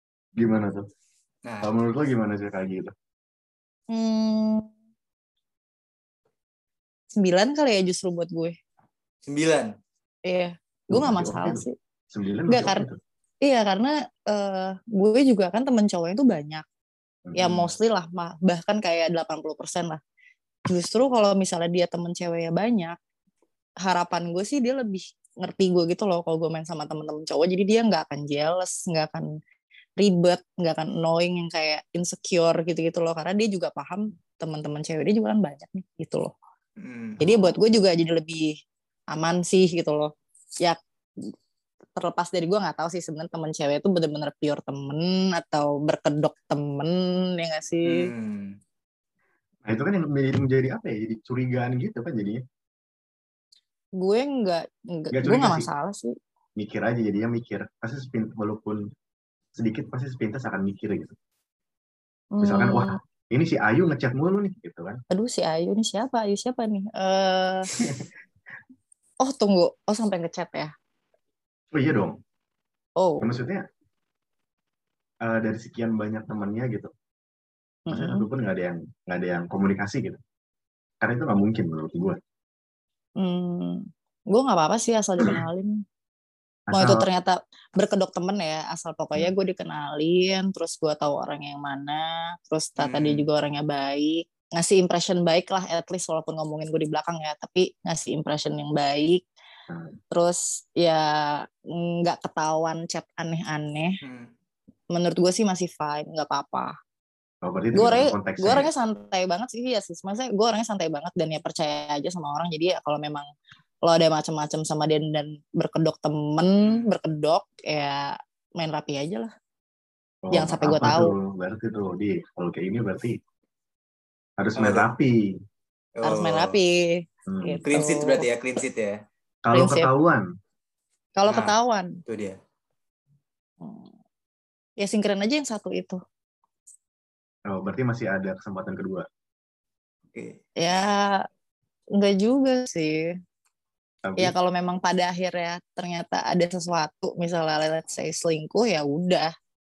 Gimana tuh? Nah, Kalau menurut lo gimana sih kayak gitu? Hmm, sembilan kali ya justru buat gue. sembilan. Iya, gue nggak Masih masalah sih. Sembilan Nggak, karena- tuh. Iya, karena eh, gue juga kan temen cowoknya itu banyak. Ya Hmm. mostly lah, mah- bahkan kayak 80% lah. Justru kalau misalnya dia temen ceweknya banyak, harapan gue sih dia lebih ngerti gue gitu loh kalau gue main sama temen-temen cowok. Jadi dia nggak akan jealous, nggak akan ribet, nggak akan annoying yang kayak insecure gitu-gitu loh. Karena dia juga paham teman-teman cewek dia juga kan banyak nih gitu loh. Hmm. Jadi buat gue juga jadi lebih aman sih gitu loh. Ya terlepas dari gue nggak tahu sih sebenarnya temen cewek itu bener-bener pure temen atau berkedok temen ya nggak sih. Hmm. Nah itu kan yang menjadi, menjadi apa ya? Jadi curigaan gitu kan jadinya. Gue nggak nggak Nggak gue nggak masalah sih. Mikir aja jadinya mikir. Pasti sepintas, walaupun sedikit pasti sepintas akan mikir gitu. Misalkan, Hmm, wah ini si Ayu ngechat mulu nih gitu kan. aduh si Ayu nih siapa? Ayu siapa nih? Eh oh tunggu, oh sampai ngechat ya? Oh iya dong. Oh, Maksudnya eh, dari sekian banyak temannya gitu. Maksudnya mm-mm. satu pun nggak ada yang nggak ada yang komunikasi gitu. Karena itu nggak mungkin menurut gue. Hmm, gue nggak apa-apa sih asal dikenalin. Mau itu Asal ternyata berkedok temen ya, asal pokoknya gue dikenalin, terus gue tahu orang yang mana, terus dia Hmm. juga orangnya baik, ngasih impression baik lah, at least walaupun ngomongin gue di belakang ya, tapi ngasih impression yang baik, Hmm. terus ya nggak ketahuan chat aneh-aneh, Hmm. menurut gue sih masih fine, nggak apa-apa. Oh, berarti Gue orangnya, gue orangnya santai banget sih, ya sih, maksudnya gue orangnya santai banget dan ya percaya aja sama orang, jadi ya kalau memang lo ada macam-macam sama dia dan berkedok temen, berkedok ya main rapi aja lah. Oh, jangan sampai apa tahu. tuh? Berarti tuh di kalau kayak ini berarti harus main rapi. Harus main Oh. rapi. Hmm. Gitu. Clean sheet berarti ya, clean sheet ya. Kalau ketahuan, Kalau Nah. ketahuan, Itu dia. hmm, ya singkirin aja yang satu itu. Oh, berarti masih ada kesempatan kedua. Oke. Ya enggak juga sih. Tapi Ya kalau memang pada akhirnya ternyata ada sesuatu, misalnya let's say selingkuh ya udah.